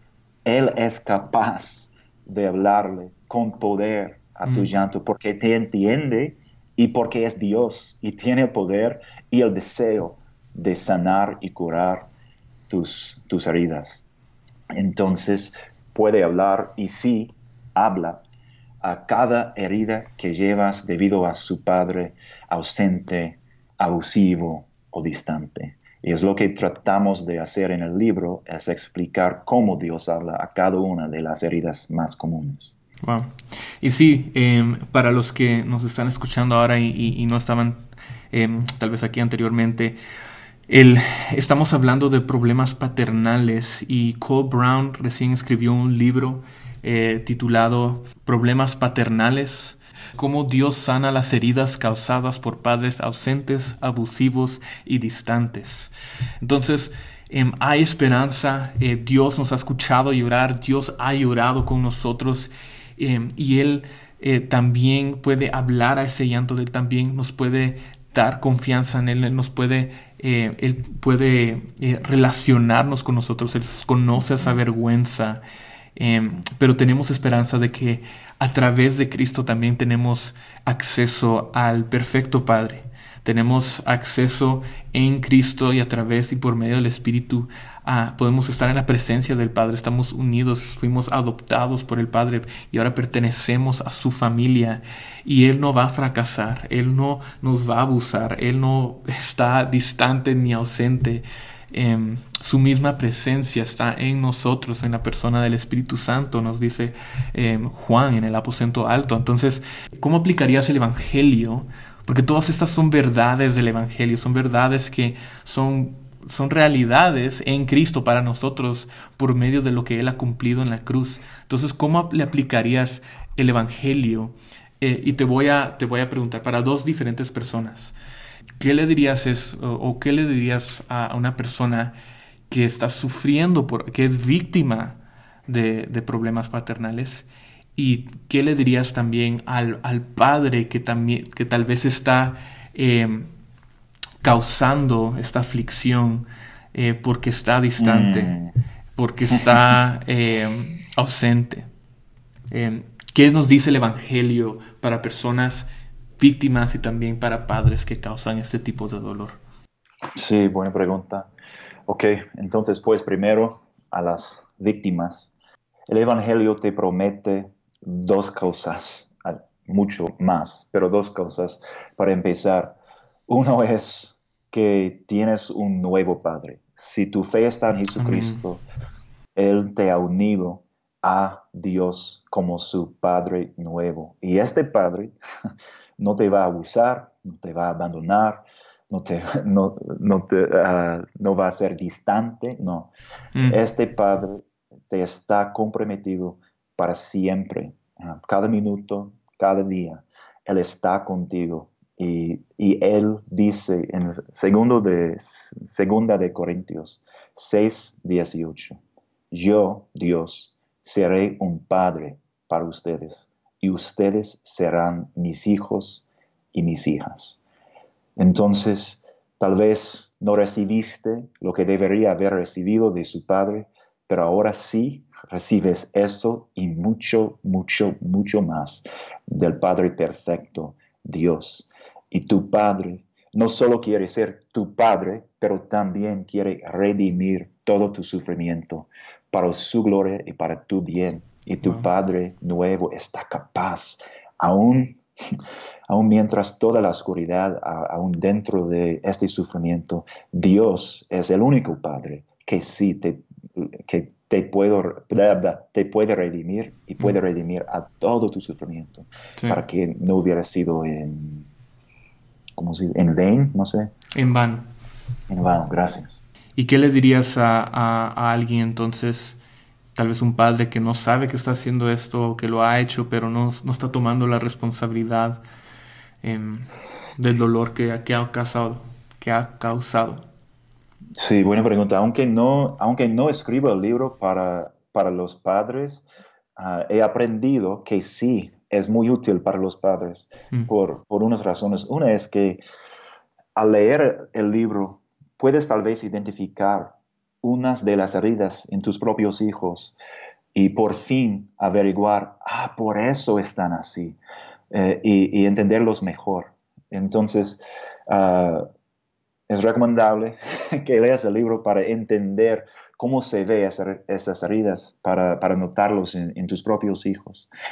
Él es capaz de hablarle con poder a tu Mm. llanto porque te entiende y porque es Dios y tiene el poder y el deseo de sanar y curar tus, tus heridas. Entonces puede hablar y sí habla a cada herida que llevas debido a su padre ausente, abusivo o distante. Y es lo que tratamos de hacer en el libro, es explicar cómo Dios habla a cada una de las heridas más comunes. Wow. Y sí, em, para los que nos están escuchando ahora y, y- y no estaban em, tal vez aquí anteriormente, el- estamos hablando de problemas paternales y Cole Brown recién escribió un libro eh, titulado Problemas paternales, cómo Dios sana las heridas causadas por padres ausentes, abusivos y distantes. Entonces, em, hay esperanza, eh, Dios nos ha escuchado llorar, Dios ha llorado con nosotros em, y Él eh, también puede hablar a ese llanto, Él también nos puede dar confianza en Él, Él nos puede, Él puede relacionarnos con nosotros, Él conoce esa vergüenza, em, pero tenemos esperanza de que a través de Cristo también tenemos acceso al perfecto Padre. Tenemos acceso en Cristo y a través y por medio del Espíritu podemos estar en la presencia del Padre. Estamos unidos, fuimos adoptados por el Padre y ahora pertenecemos a su familia. Y Él no va a fracasar, Él no nos va a abusar, Él no está distante ni ausente. Em, su misma presencia está en nosotros, en la persona del Espíritu Santo, nos dice em, Juan en el aposento alto. Entonces, ¿cómo aplicarías el Evangelio? Porque todas estas son verdades del Evangelio, son verdades que son, son realidades en Cristo para nosotros por medio de lo que Él ha cumplido en la cruz. Entonces, ¿cómo le aplicarías el Evangelio? Eh, y te voy, a, te voy a preguntar para dos diferentes personas. ¿Qué le dirías es, o, o qué le dirías a, a una persona que está sufriendo, por, que es víctima de, de problemas paternales? ¿Y qué le dirías también al, al padre que, también, que tal vez está eh, causando esta aflicción eh, porque está distante, Mm. porque está eh, ausente? Eh, ¿Qué nos dice el Evangelio para personas víctimas y también para padres que causan este tipo de dolor? Sí, buena pregunta. Ok, entonces pues primero a las víctimas. El Evangelio te promete dos cosas, mucho más, pero dos cosas para empezar. Uno es que tienes un nuevo Padre. Si tu fe está en Jesucristo, Él te ha unido a Dios como su Padre nuevo. Y este Padre no te va a abusar, no te va a abandonar, no, te, no, no, te, uh, no va a ser distante, no. Mm. Este Padre te está comprometido para siempre, uh, cada minuto, cada día. Él está contigo. Y, y Él dice en segundo de, segunda de Corintios 6, 18, yo, Dios, seré un padre para ustedes y ustedes serán mis hijos y mis hijas. Entonces, tal vez no recibiste lo que debería haber recibido de su padre, pero ahora sí recibes esto y mucho, mucho, mucho más del Padre perfecto, Dios. Y tu Padre no solo quiere ser tu Padre, pero también quiere redimir todo tu sufrimiento para su gloria y para tu bien. Y tu wow. Padre nuevo está capaz, aún, aún mientras toda la oscuridad, aún dentro de este sufrimiento, Dios es el único Padre que sí te, que te, puedo, te puede redimir y puede redimir a todo tu sufrimiento sí. para que no hubiera sido en, como si, en vain, no sé. En vano. En vano, gracias. ¿Y qué le dirías a, a, alguien entonces, tal vez un padre que no sabe que está haciendo esto, que lo ha hecho, pero no, no está tomando la responsabilidad em, del dolor que, que, ha causado, que ha causado? Sí, buena pregunta. Aunque no, aunque no escribo el libro para, para los padres, ah, he aprendido que sí es muy útil para los padres mm. por, por unas razones. Una es que al leer el libro puedes tal vez identificar unas de las heridas en tus propios hijos y por fin averiguar, ah, por eso están así, eh, y, entenderlos mejor. Entonces, ah, es recomendable que leas el libro para entender cómo se ve esas, heridas, para, para notarlos en, tus propios hijos.